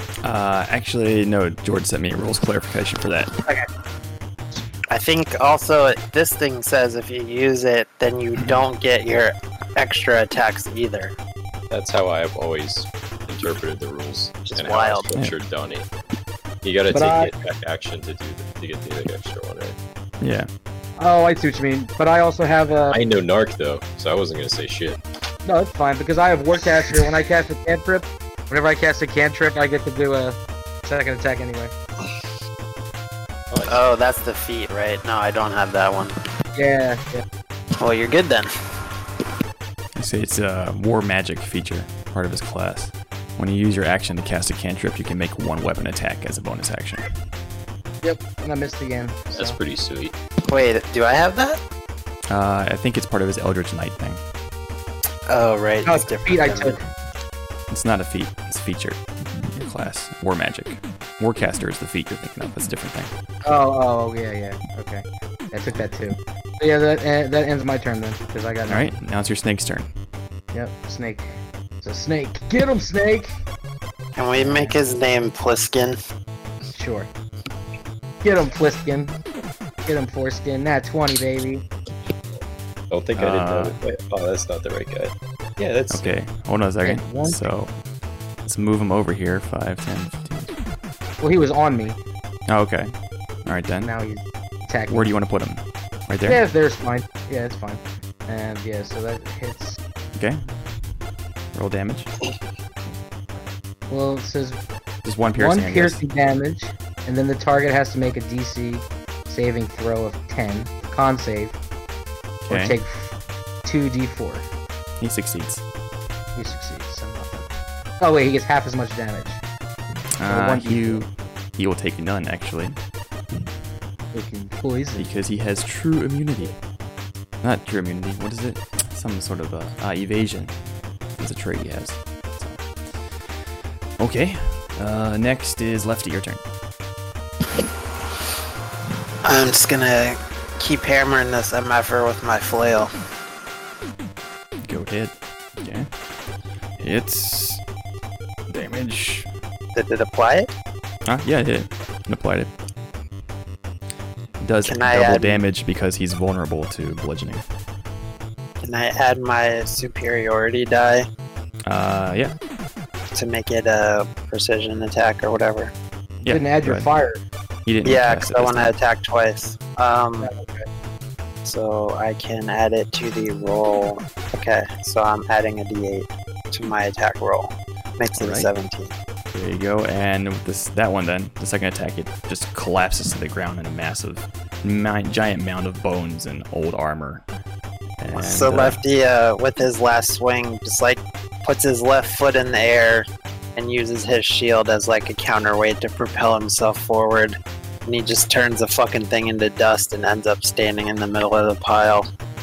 Uh, actually, no. George sent me rules clarification for that. I think also it- this thing says if you use it, then you don't get your extra attacks either. That's how I've always interpreted the rules Just and wild. how I structured Donnie. You gotta But take I- the attack action to do the, to get the extra one, right? Yeah. Oh, I see what you mean. But I also have a. I know Narc though, so I wasn't gonna say shit. No, it's fine because I have Warcaster. When I cast a cantrip, whenever I cast a cantrip, I get to do a second attack anyway. Oh, that's the feat, right? No, I don't have that one. Yeah, yeah. Well, you're good then. I say it's a war magic feature, part of his class. When you use your action to cast a cantrip, you can make one weapon attack as a bonus action. Yep, and I missed again. That's so. pretty sweet. Wait, do I have that? Uh, I think it's part of his Eldritch Knight thing. Oh, right. No, it's it's the feat I than- took. It's not a feat. It's a feature. Your class. War magic. Warcaster is the feat you're thinking of. That's a different thing. Oh, oh, oh, yeah, yeah. Okay, I took that too. So yeah, that eh, that ends my turn then, because I got. All right. Now it's your snake's turn. Yep, snake. It's a snake. Get him, snake. Can we make his name Pliskin? Sure. Get him, Pliskin. Get him, foreskin. Nat twenty, baby. Don't think I didn't know. Wait, oh, that's not the right guy. Yeah, that's Okay. Hold on a second. Okay, one- So let's move him over here. 5, 10, 15. Well, he was on me. Oh, okay. All right then. Now he's attacking. Where do you want to put him? Right there. Yeah, there's fine. Yeah, it's fine. And yeah, so that hits. Okay. Roll damage. Well, it says Just one piercing. I one guess. piercing damage, and then the target has to make a DC saving throw of 10, con save, or Okay. take 2d4. He succeeds. He succeeds, so nothing. Oh wait, he gets half as much damage. Uh, one you. He will take none actually, He can poison. because he has true immunity. Not true immunity. What is it? Some sort of uh, uh, evasion. That's a trait he has. So. Okay. Uh, next is Lefty. Your turn. I'm just gonna keep hammering this MFR with my flail. Go ahead. Okay. It's damage. Did it apply it? Ah, yeah, it did. And applied it. Does Can I double add- damage because he's vulnerable to bludgeoning. Can I add my superiority die Uh, yeah. to make it a precision attack or whatever? yeah. Couldn't add go your ahead. fire. He didn't. Yeah, cast because I it this want to time. attack twice. Um, so I can add it to the roll. Okay, so I'm adding a d8 to my attack roll. Makes it a Alright. 17. There you go. And with this that one then, the second attack, it just collapses to the ground in a massive, mi- giant mound of bones and old armor. And, so uh, Lefty, uh, with his last swing, just like puts his left foot in the air and uses his shield as like a counterweight to propel himself forward. And he just turns the fucking thing into dust and ends up standing in the middle of the pile.